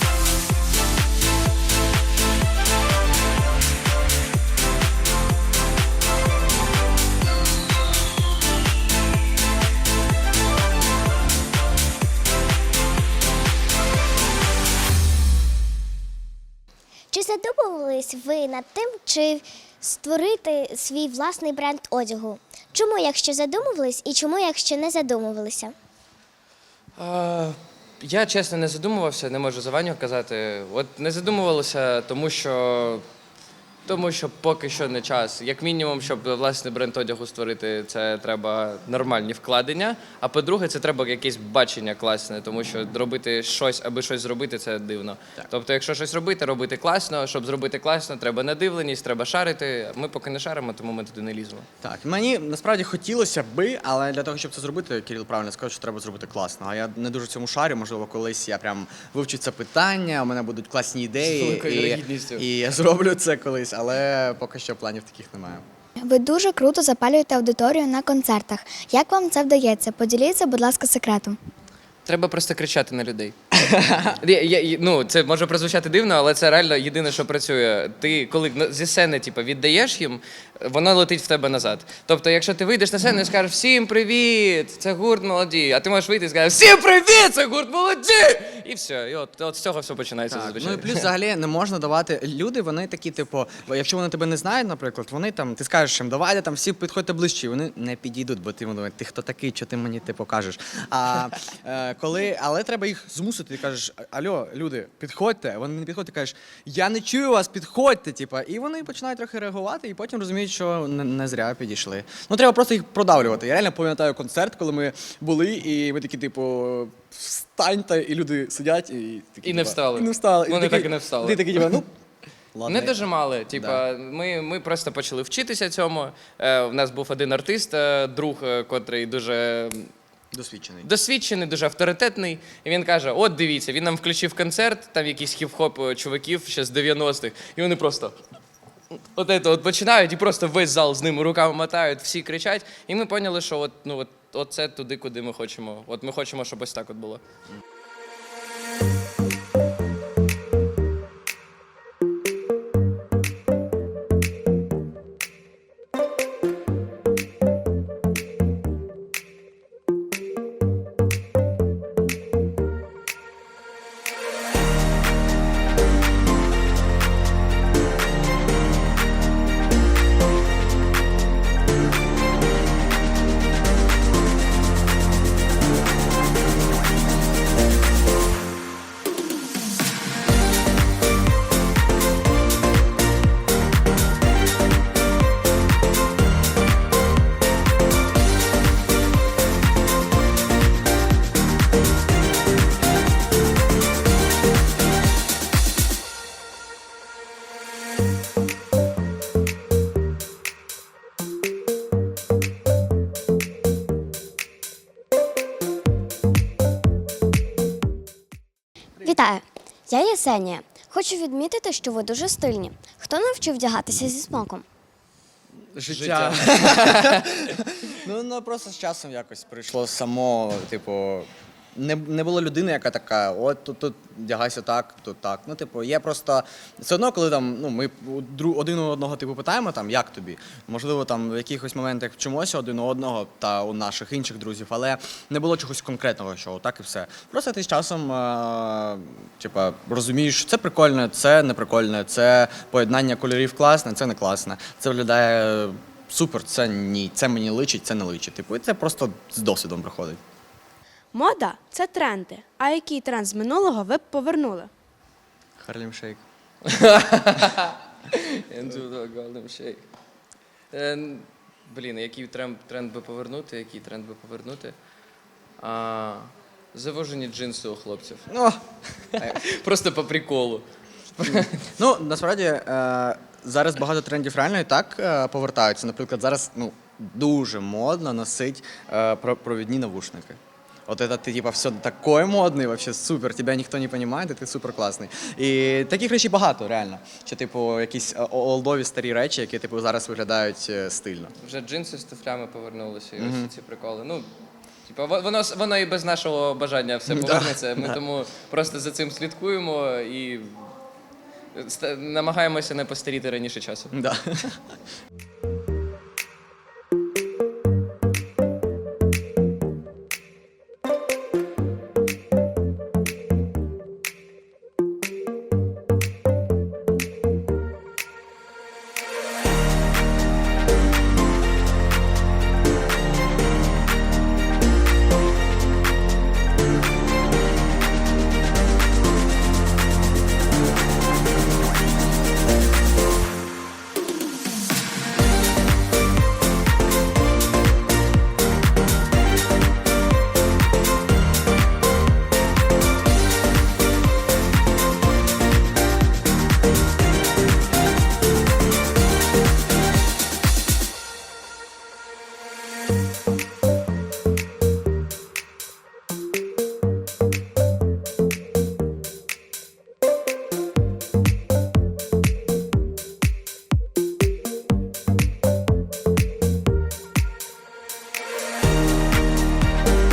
задумувались ви над тим, чи створити свій власний бренд одягу? Чому, якщо задумувались, і чому, якщо не задумувалися? Е, Я чесно не задумувався, не можу за Ваню казати. От не задумувалося, тому що. Тому що поки що не час. Як мінімум, щоб власний бренд одягу створити, це треба нормальні вкладення. А по-друге, це треба якесь бачення класне, тому що робити щось, аби щось зробити, це дивно. Тобто, якщо щось робити, робити класно. Щоб зробити класно, треба надивленість, треба шарити. Ми поки не шаримо, тому ми туди не ліземо. Так, мені насправді хотілося би, але для того, щоб це зробити, Кирил правильно сказав, що треба зробити класно. А я не дуже в цьому шарю, можливо, колись я прям вивчу це питання, у мене будуть класні ідеї. І, і я зроблю це колись, але поки що планів таких немає. Ви дуже круто запалюєте аудиторію на концертах. Як вам це вдається? Поділіться, будь ласка, секретом. Треба просто кричати на людей. Я- я- ну, це може прозвучати дивно, але це реально єдине, що працює. Ти коли на- зі сцени типу, віддаєш їм, воно летить в тебе назад. Тобто, якщо ти вийдеш на сцену і скажеш всім привіт, це гурт молоді, а ти можеш вийти і сказати всім привіт, це гурт молоді! І все. І от, от з цього все починається Так, зазвичай. ну і плюс взагалі не можна давати. Люди, вони такі, типу, якщо вони тебе не знають, наприклад, вони там, ти скажеш їм, давайте там всі підходьте ближче, і вони не підійдуть, бо ти думаєш, ти хто такий, що ти мені ти покажеш. А е, коли, але треба їх змусити, ти кажеш, альо, люди, підходьте. Вони не підходять, ти кажеш, я не чую вас, підходьте. Типу, і вони починають трохи реагувати, і потім розуміють, що не, не зря підійшли. Ну треба просто їх продавлювати. Я реально пам'ятаю концерт, коли ми були, і ми такі, типу, встаньте, і люди сидять і такі. І не типа, встали. І не встали. Вони такі- так і не встали. Ти такі, типа, ну. Ладно. Не дожимали. Типа, ми, ми просто почали вчитися цьому. Е, у нас був один артист, е, друг, е, котрий дуже Досвідчений. досвідчений, дуже авторитетний. І він каже: От дивіться, він нам включив концерт, там якийсь хіп-хоп е, чуваків ще з 90-х, і вони просто. От це от починають і просто весь зал з ними руками мотають, всі кричать. І ми поняли, що от, ну, от, от це туди, куди ми хочемо. От ми хочемо, щоб ось так от було. Я Єсенія. Хочу відмітити, що ви дуже стильні. Хто навчив вдягатися зі смоком? Життя. ну, ну просто з часом якось прийшло само, типу. Не, не було людини, яка така, от тут, тут вдягайся так, тут так. Ну, типу, є просто все одно, коли там ну, ми один у одного типу питаємо, там, як тобі. Можливо, там в якихось моментах вчимося один у одного та у наших інших друзів, але не було чогось конкретного, що так і все. Просто ти з часом е, типа, розумієш, це прикольно, це не прикольно, це поєднання кольорів класне, це не класне. Це виглядає супер, це ні, це мені личить, це не личить. Типу, це просто з досвідом приходить. Мода це тренди. А який тренд з минулого ви б повернули? Харлім Шейк. Е, н- Блін, який тренд, тренд би повернути, який тренд би повернути? А, завожені джинси у хлопців. Ну, Просто по приколу. ну насправді е, зараз багато трендів реально і так е, повертаються. Наприклад, зараз ну, дуже модно носить е, про- провідні навушники. Вот это ты типа все такой модний, вообще супер, тебе ніхто не розуміє, ти супер класний. І таких речей багато, реально. Що, типу, якісь е, олдові старі речі, які типу зараз виглядають е, стильно. Вже джинси з туфлями повернулися, і ось ці приколи. Ну, типа, воно, воно і без нашого бажання все повернеться. Ми да. тому просто за цим слідкуємо і намагаємося не постаріти раніше часу. Да.